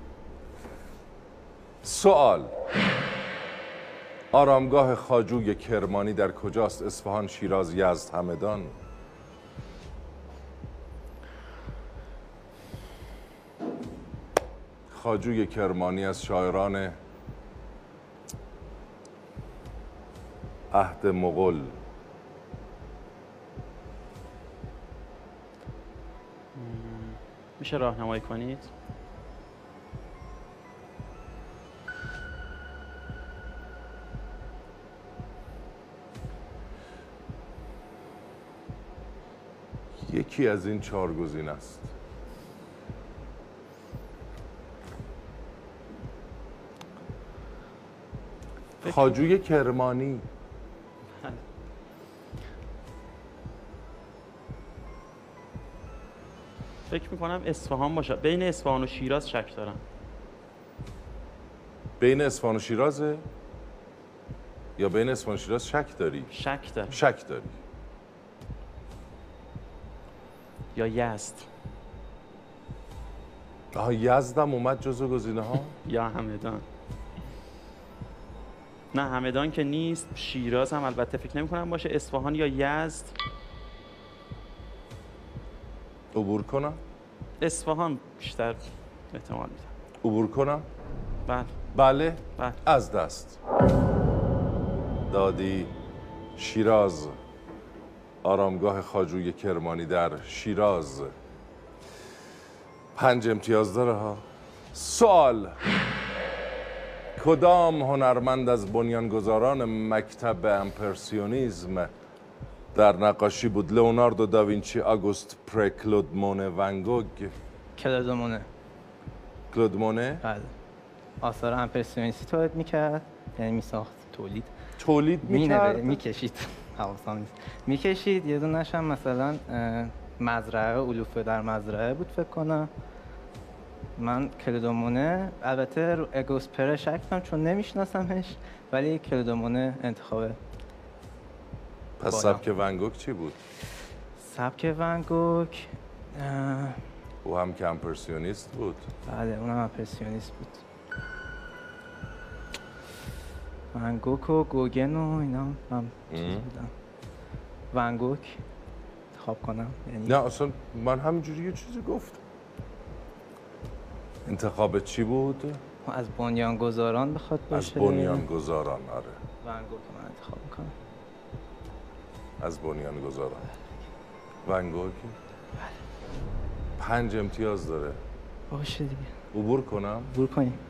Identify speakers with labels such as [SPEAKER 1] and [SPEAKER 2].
[SPEAKER 1] سوال. آرامگاه خاجوی کرمانی در کجاست؟ اصفهان شیراز یزد همدان؟ خاجوی کرمانی از شاعران عهد مغل
[SPEAKER 2] میشه راهنمایی کنید؟
[SPEAKER 1] یکی از این چهار گزینه است. خاجوی کرمانی.
[SPEAKER 2] می‌کنم اصفهان باشه. بین اصفهان و شیراز شک دارم.
[SPEAKER 1] بین اصفهان و شیرازه یا بین اصفهان و شیراز شک داری؟
[SPEAKER 2] شک دارم.
[SPEAKER 1] شک داری.
[SPEAKER 2] یا یزد.
[SPEAKER 1] آها یزدم اومد جزو گزینه ها؟
[SPEAKER 2] یا همدان. نه همدان که نیست. شیراز هم البته فکر نمی کنم باشه. اصفهان یا یزد؟
[SPEAKER 1] عبور کنم.
[SPEAKER 2] اصفهان بیشتر احتمال میدم.
[SPEAKER 1] عبور کنم؟
[SPEAKER 2] بله.
[SPEAKER 1] بله.
[SPEAKER 2] بله.
[SPEAKER 1] از دست. دادی شیراز. آرامگاه خاجوی کرمانی در شیراز. پنج امتیاز داره ها. سوال. کدام هنرمند از بنیانگذاران مکتب امپرسیونیزم در نقاشی بود. لئوناردو داوینچی آگوست پره کلود مونه ونگوگ
[SPEAKER 3] کلادومونه
[SPEAKER 1] کلود مونه.
[SPEAKER 3] بله. آثار امپرسیونیستی تولید می‌کرد یعنی میساخت تولید.
[SPEAKER 1] تولید می‌کرد؟
[SPEAKER 3] می‌کشید. حواسم نیست. می‌کشید یه دونش هم مثلا مزرعه علوفه در مزرعه بود فکر کنم. من کلدومونه البته رو اگوسپره شک کنم چون نمیشناسمش ولی کلدومونه انتخابه
[SPEAKER 1] پس
[SPEAKER 3] بالا.
[SPEAKER 1] سبک ونگوگ چی بود؟
[SPEAKER 3] سبک ونگوک اه،
[SPEAKER 1] او هم که امپرسیونیست بود
[SPEAKER 3] بله اونم امپرسیونیست بود ونگوک و گوگن و اینا هم چیز
[SPEAKER 1] ام.
[SPEAKER 3] بودن ونگوک انتخاب کنم یعنی
[SPEAKER 1] نه اصلا من همینجوری یه چیزی گفتم انتخاب چی بود؟
[SPEAKER 3] از بنیانگذاران بخواد
[SPEAKER 1] از
[SPEAKER 3] باشه
[SPEAKER 1] بنیانگذاران آره
[SPEAKER 3] ونگوک من انتخاب
[SPEAKER 1] از بنیانگذاران. ونگوگ پنج امتیاز داره.
[SPEAKER 3] باشه دیگه.
[SPEAKER 1] عبور کنم؟
[SPEAKER 3] بور کنیم.